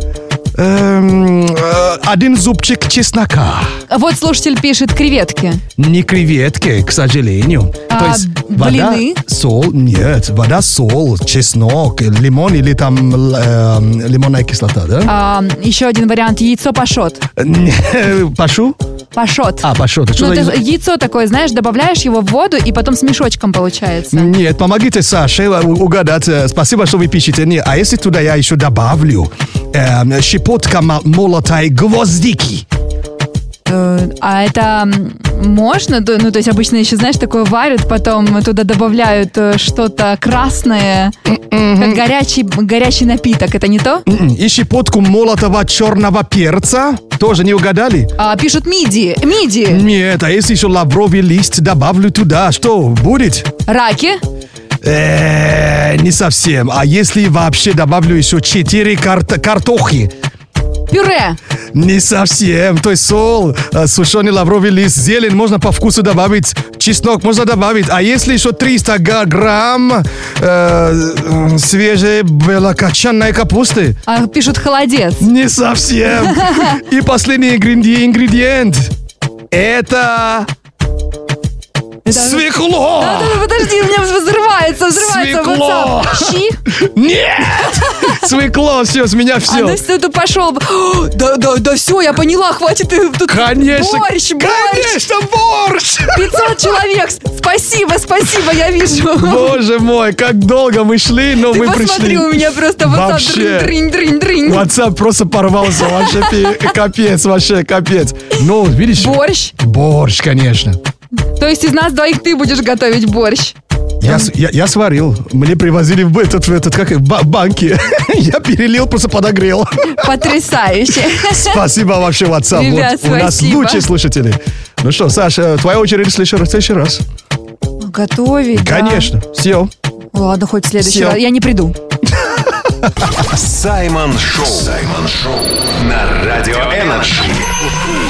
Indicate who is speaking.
Speaker 1: эм, э, один зубчик чеснока.
Speaker 2: А Вот слушатель пишет креветки.
Speaker 1: Не креветки, к сожалению.
Speaker 2: А
Speaker 1: То есть вода,
Speaker 2: блины?
Speaker 1: сол, нет, вода, сол, чеснок, лимон или там л- эм, лимонная кислота, да?
Speaker 2: А, еще один вариант. Яйцо пашот.
Speaker 1: Не, Пашу?
Speaker 2: Пашот.
Speaker 1: А, Пашу, ты что
Speaker 2: А. Ну,
Speaker 1: за...
Speaker 2: это
Speaker 1: из-
Speaker 2: же яйцо такое, знаешь, добавляешь его в воду, и потом с мешочком получается.
Speaker 1: Нет, помогите Саше у- угадать. Э, Спасибо, что вы пишете. Не, а если туда я еще добавлю эм, щепотка мо- молотой гвоздики?
Speaker 2: Э, А это м, Можно, то- ну то есть обычно еще, знаешь, такое варят, потом туда добавляют э, что-то красное,
Speaker 1: М-м-м.
Speaker 2: как горячий, горячий напиток, это не то?
Speaker 1: М-м, И щепотку молотого черного перца. Тоже не угадали?
Speaker 2: А, пишут мидии, мидии,
Speaker 1: Нет, а если еще лавровый лист добавлю туда, что будет?
Speaker 2: раки,
Speaker 1: Э, не совсем. А если вообще добавлю еще 4 картохи?
Speaker 2: пюре.
Speaker 1: Не совсем. То есть сол, э, сушеный лавровый лист, зелень можно по вкусу добавить, чеснок можно добавить. А если еще 300 га- грамм э, э, свежей белокочанной капусты?
Speaker 2: А, пишут холодец.
Speaker 1: Не совсем. И последний ингреди- ингредиент. Это... Свекло!
Speaker 2: А, Да, ну, Подожди, у меня взрывается, взрывается
Speaker 1: Свекло.
Speaker 2: WhatsApp. Щи.
Speaker 1: Нет! Свекло, все, с меня
Speaker 2: А ну
Speaker 1: все.
Speaker 2: все, ты пошел. Да, да, да, все, я поняла, хватит. ты Тут
Speaker 1: Конечно,
Speaker 2: борщ, борщ.
Speaker 1: конечно, борщ!
Speaker 2: 500 человек. Спасибо, спасибо, я вижу.
Speaker 1: Боже мой, как долго мы шли, но
Speaker 2: Ты
Speaker 1: мы
Speaker 2: посмотри,
Speaker 1: пришли.
Speaker 2: у меня просто вот
Speaker 1: Вообще.
Speaker 2: дрынь, дрынь, дрынь, дрынь.
Speaker 1: WhatsApp просто порвался, вообще пи- капец, вообще капец. Ну, видишь,
Speaker 2: Борщ.
Speaker 1: борщ, конечно.
Speaker 2: То есть из нас двоих ты будешь готовить борщ.
Speaker 1: Я, с- я, я сварил, мне привозили в этот, в этот как ба- банки. Я перелил, просто подогрел.
Speaker 2: Потрясающе.
Speaker 1: Спасибо вообще, WhatsApp. Вот
Speaker 2: Ребят,
Speaker 1: у нас
Speaker 2: спасибо.
Speaker 1: лучшие слушатели. Ну что, Саша, твоя очередь в следующий раз- в следующий раз.
Speaker 2: Готовить, да.
Speaker 1: Конечно. Все.
Speaker 2: Ладно, хоть в следующий
Speaker 1: Всё.
Speaker 2: раз. Я не приду.
Speaker 3: Саймон Шоу. Саймон Шоу на Радио Энерджи.